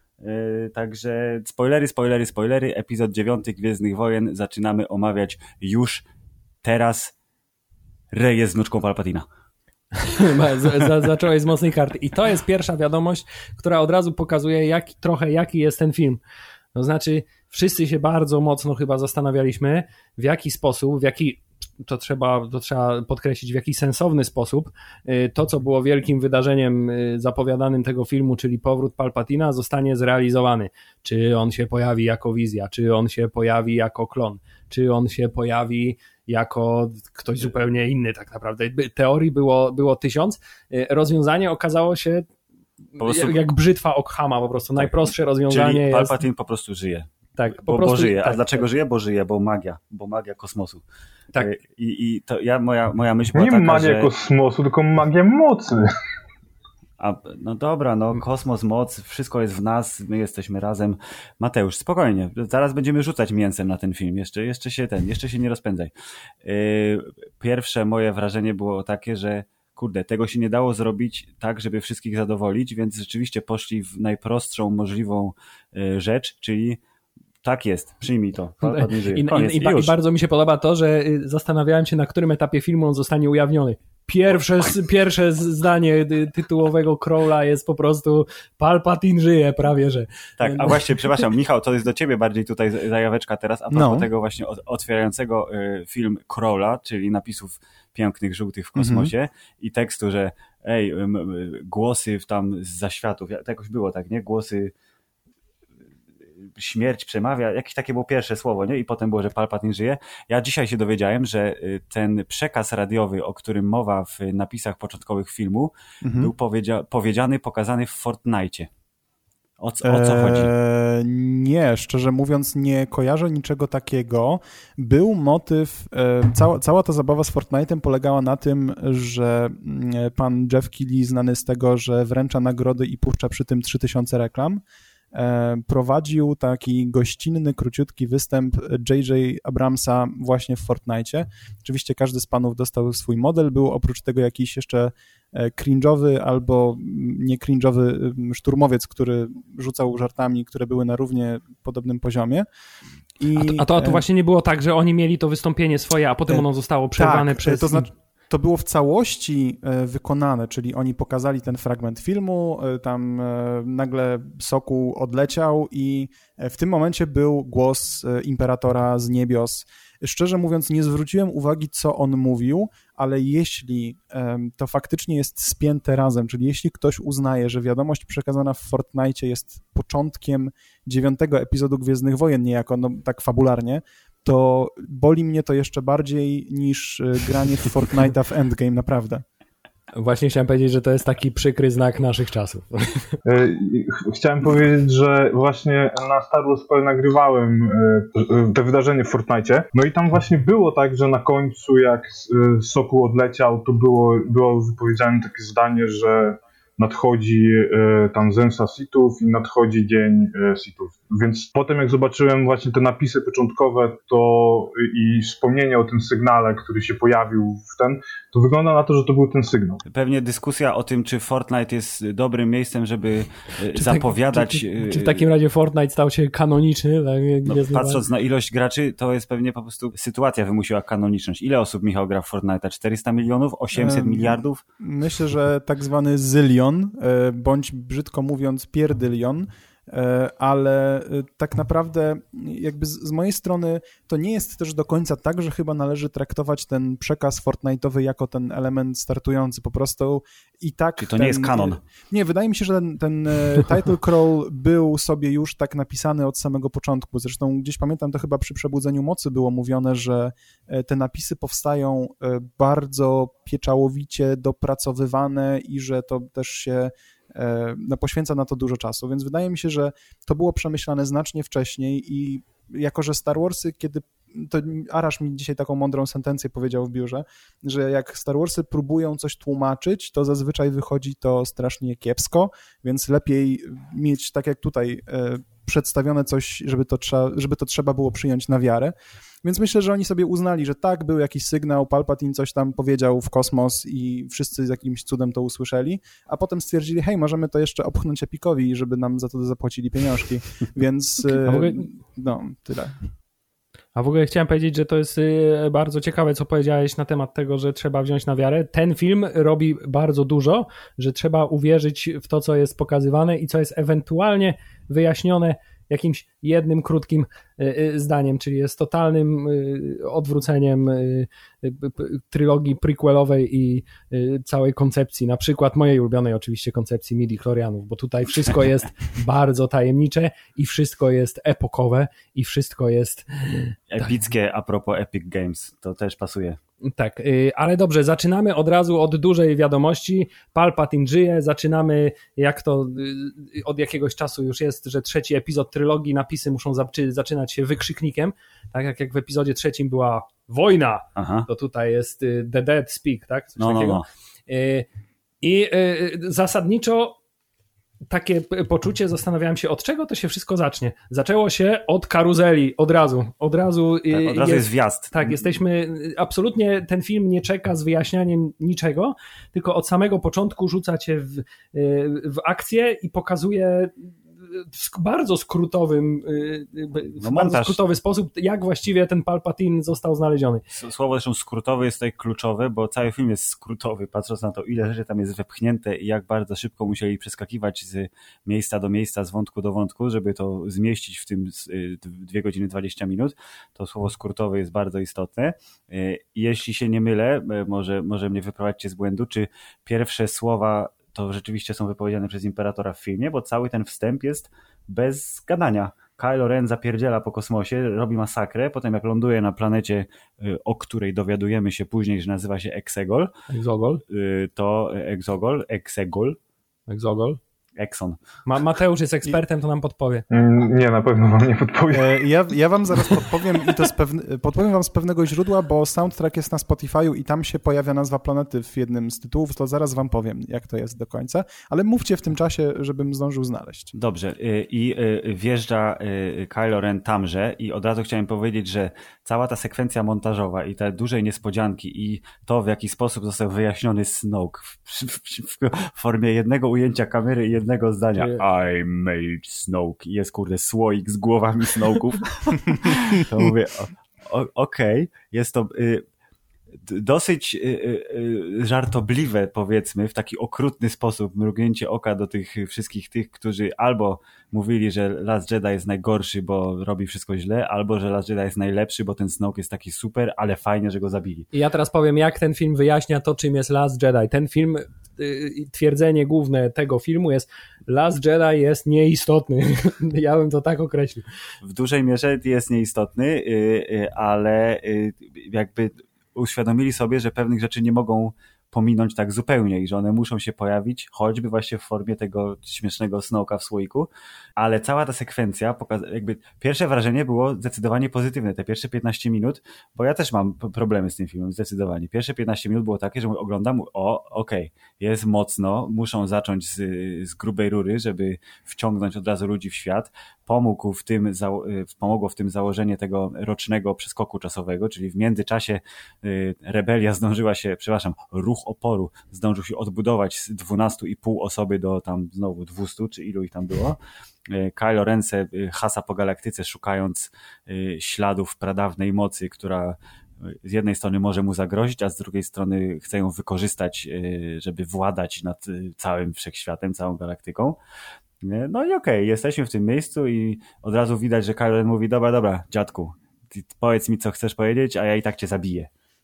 yy, także spoilery, spoilery, spoilery, epizod 9 Gwiezdnych Wojen zaczynamy omawiać już teraz Rey jest wnuczką Palpatina. Zacząłeś z mocnej karty. I to jest pierwsza wiadomość, która od razu pokazuje jak, trochę jaki jest ten film. To znaczy, wszyscy się bardzo mocno chyba zastanawialiśmy, w jaki sposób, w jaki to trzeba, to trzeba podkreślić w jakiś sensowny sposób. Y, to, co było wielkim wydarzeniem y, zapowiadanym tego filmu, czyli powrót Palpatina, zostanie zrealizowany. Czy on się pojawi jako wizja, czy on się pojawi jako klon, czy on się pojawi jako ktoś zupełnie inny tak naprawdę. Teorii było, było tysiąc. Y, rozwiązanie okazało się prostu... jak, jak brzytwa Okhama po prostu. Tak. Najprostsze rozwiązanie Czyli Palpatine jest... po prostu żyje. Tak, po bo, prostu, bo żyje. Tak, A dlaczego tak. żyje? Bo żyje, bo magia, bo magia kosmosu. Tak. E, I, i to ja, moja, moja myśl była Nie taka, magia że... kosmosu, tylko magia mocy. A, no dobra, no kosmos, moc, wszystko jest w nas, my jesteśmy razem. Mateusz, spokojnie, zaraz będziemy rzucać mięsem na ten film, jeszcze, jeszcze się ten, jeszcze się nie rozpędzaj. E, pierwsze moje wrażenie było takie, że kurde, tego się nie dało zrobić tak, żeby wszystkich zadowolić, więc rzeczywiście poszli w najprostszą możliwą e, rzecz, czyli tak jest, przyjmij to. I, i, i, I, bardzo mi się podoba to, że y, zastanawiałem się, na którym etapie filmu on zostanie ujawniony. Pierwsze, pierwsze zdanie tytułowego Crowla jest po prostu Palpatine żyje, prawie że. Tak, a właśnie, przepraszam, Michał, to jest do ciebie bardziej tutaj zajaweczka teraz, a propos no. tego właśnie otwierającego y, film Crowla, czyli napisów pięknych, żółtych w kosmosie mm -hmm. i tekstu, że ej, głosy tam z zaświatów, to jakoś było tak, nie? Głosy śmierć przemawia, jakieś takie było pierwsze słowo, nie? I potem było, że Palpatine żyje. Ja dzisiaj się dowiedziałem, że y, ten przekaz radiowy, o którym mowa w napisach początkowych filmu, mhm. był powiedzia powiedziany, pokazany w Fortnite. O co, o co chodzi? Eee, nie, szczerze mówiąc, nie kojarzę niczego takiego. Był motyw, e, cała, cała ta zabawa z Fortnite'em polegała na tym, że mm, pan Jeff Keighley, znany z tego, że wręcza nagrody i puszcza przy tym 3000 reklam, prowadził taki gościnny, króciutki występ J.J. Abramsa właśnie w Fortnite. Oczywiście każdy z panów dostał swój model, był oprócz tego jakiś jeszcze e, cringe'owy albo nie cringe'owy szturmowiec, który rzucał żartami, które były na równie podobnym poziomie. I, a, to, a, to, a to e, właśnie nie było tak, że oni mieli to wystąpienie swoje, a potem ono zostało przerwane tak, przez... To znaczy, to było w całości e, wykonane, czyli oni pokazali ten fragment filmu, e, tam e, nagle Sokół odleciał i w tym momencie był głos imperatora z niebios. Szczerze mówiąc, nie zwróciłem uwagi, co on mówił, ale jeśli to faktycznie jest spięte razem, czyli jeśli ktoś uznaje, że wiadomość przekazana w Fortnite jest początkiem dziewiątego epizodu Gwiezdnych Wojen, niejako no, tak fabularnie, to boli mnie to jeszcze bardziej niż e, granie w Fortnite'a w Endgame, naprawdę. Właśnie chciałem powiedzieć, że to jest taki przykry znak naszych czasów. E, chciałem powiedzieć, że właśnie na Star Wars nagrywałem e, te wydarzenie w Fortnite. No i tam właśnie było tak, że na końcu jak Sokół odleciał, to było, było wypowiedziane takie zdanie, że nadchodzi tam zemsta Sithów i nadchodzi dzień Sithów. Więc potem jak zobaczyłem właśnie te napisy początkowe to i wspomnienie o tym sygnale, który się pojawił w ten, to wygląda na to, że to był ten sygnał. Pewnie dyskusja o tym, czy Fortnite jest dobrym miejscem, żeby e, czy zapowiadać... Tak, czy, czy, czy, w takim razie Fortnite stał się kanoniczny? Tak, no, patrząc na ilość graczy, to jest pewnie po prostu sytuacja wymusiła kanoniczność. Ile osób, Michał, gra w Fortnite? 400 milionów? 800 miliardów? Myślę, że tak zwany zylion, e, bądź brzydko mówiąc pierdylion, ale e, tak naprawdę jakby z, mojej strony to nie jest też do końca tak, że chyba należy traktować ten przekaz Fortnite'owy jako ten element startujący, po prostu i tak... Czyli to ten, nie jest kanon. Nie, wydaje mi się, że ten, ten e, title crawl był sobie już tak napisany od samego początku, zresztą gdzieś pamiętam to chyba przy Przebudzeniu Mocy było mówione, że te napisy powstają bardzo pieczałowicie dopracowywane i że to też się E, no, poświęca na to dużo czasu, więc wydaje mi się, że to było przemyślane znacznie wcześniej i jako, że Star Warsy, kiedy to Arash mi dzisiaj taką mądrą sentencję powiedział w biurze, że jak Star Warsy próbują coś tłumaczyć, to zazwyczaj wychodzi to strasznie kiepsko, więc lepiej mieć tak jak tutaj e, przedstawione coś, żeby to, trzeba, żeby to trzeba było przyjąć na wiarę. Więc myślę, że oni sobie uznali, że tak, był jakiś sygnał, Palpatine coś tam powiedział w kosmos i wszyscy z jakimś cudem to usłyszeli, a potem stwierdzili, hej, możemy to jeszcze opchnąć Epikowi, żeby nam za to zapłacili pieniążki, więc no, tyle. A w ogóle chciałem powiedzieć, że to jest y, bardzo ciekawe, co powiedziałeś na temat tego, że trzeba wziąć na wiarę. Ten film robi bardzo dużo, że trzeba uwierzyć w to, co jest pokazywane i co jest ewentualnie wyjaśnione jakimś jednym krótkim zdaniem, czyli jest totalnym odwróceniem trylogii prequelowej i całej koncepcji, na przykład mojej ulubionej oczywiście koncepcji midi chlorianów, bo tutaj wszystko jest bardzo tajemnicze i wszystko jest epokowe i wszystko jest epickie a propos Epic Games, to też pasuje. Tak, ale dobrze, zaczynamy od razu od dużej wiadomości. Palpatine żyje, zaczynamy jak to od jakiegoś czasu już jest, że trzeci epizod trylogii, napisy muszą zaczynać się wykrzyknikiem, tak jak, jak w epizodzie trzecim była wojna, Aha. to tutaj jest y, The Dead Speak, tak? Coś no, no takiego. No, no. I zasadniczo takie poczucie, zastanawiałem się, od czego to się wszystko zacznie. Zaczęło się od karuzeli, od razu. Od razu, tak, od razu jest, jest wjazd. Tak, jesteśmy, absolutnie ten film nie czeka z wyjaśnianiem niczego, tylko od samego początku rzuca cię w, w akcję i pokazuje w bardzo skrótowym, y, y, w no bardzo skrótowy sposób, jak właściwie ten Palpatine został znaleziony. Słowo zresztą skrótowy jest tutaj kluczowe, bo cały film jest skrótowy, patrząc na to, ile rzeczy tam jest wepchnięte i jak bardzo szybko musieli przeskakiwać z miejsca do miejsca, z wątku do wątku, żeby to zmieścić w tym 2 y, godziny 20 minut, to słowo skrótowe jest bardzo istotne. Jeśli się nie mylę, może, może mnie wyprowadźcie z błędu, czy pierwsze słowa to rzeczywiście są wypowiedziane przez Imperatora w filmie, bo cały ten wstęp jest bez gadania. Kylo Ren zapierdziela po kosmosie, robi masakrę, potem jak ląduje na planecie, y, o której dowiadujemy się później, że nazywa się Exegol, Exogol. Y, to Exogol, Exegol, Exogol. Exxon. Ma Mateusz jest ekspertem, to nam podpowie. Mm, nie, na pewno wam nie podpowie. E, ja, ja wam zaraz podpowiem i to z pewne, podpowiem wam z pewnego źródła, bo soundtrack jest na Spotify'u i tam się pojawia nazwa planety w jednym z tytułów, to zaraz wam powiem, jak to jest do końca, ale mówcie w tym czasie, żebym zdążył znaleźć. Dobrze. Y, I y, wjeżdża y, Kylo Ren tamże i od razu chciałem powiedzieć, że cała ta sekwencja montażowa i te duże niespodzianki i to, w jaki sposób został wyjaśniony Snoke w, w, w, w formie jednego ujęcia kamery i jednego zdania I made Snoke i jest kurde słoik z głowami Snoke'ów to mówię okej, okay, jest to y, dosyć y, y, żartobliwe, powiedzmy, w taki okrutny sposób, mrugnięcie oka do tych wszystkich tych, którzy albo mówili, że Last Jedi jest najgorszy, bo robi wszystko źle, albo że Last Jedi jest najlepszy, bo ten Snoke jest taki super, ale fajnie, że go zabili. I ja teraz powiem, jak ten film wyjaśnia to, czym jest Last Jedi. Ten film Y, twierdzenie główne tego filmu jest Last Jedi jest nieistotny. ja bym to tak określił. W dużej mierze jest nieistotny, y, y, ale jakby uświadomili sobie, że pewnych rzeczy nie mogą pominąć tak zupełnie i że one muszą się pojawić, choćby właśnie w formie tego śmiesznego snoka w słoiku, ale cała ta sekwencja, jakby pierwsze wrażenie było zdecydowanie pozytywne, te pierwsze 15 minut, bo ja też mam problemy z tym filmem, zdecydowanie. Pierwsze 15 minut było takie, że oglądam, o, okej, okay, jest mocno, muszą zacząć z, z grubej rury, żeby wciągnąć od razu ludzi w świat, pomógł w tym, pomogło w tym założenie tego rocznego przeskoku czasowego, czyli w międzyczasie y, rebelia zdążyła się, przepraszam, ruch oporu zdążył się odbudować z 12,5 osoby do tam znowu 200, czy ilu ich tam było. E, Kylo Ren y, hasa po galaktyce szukając y, śladów pradawnej mocy, która y, z jednej strony może mu zagrozić, a z drugiej strony chce ją wykorzystać, żeby władać nad całym wszechświatem, całą galaktyką. No i okej, okay, jesteśmy w tym miejscu i od razu widać, że Kylo mówi, dobra, dobra, dziadku, powiedz mi, co chcesz powiedzieć, a ja i tak cię zabiję.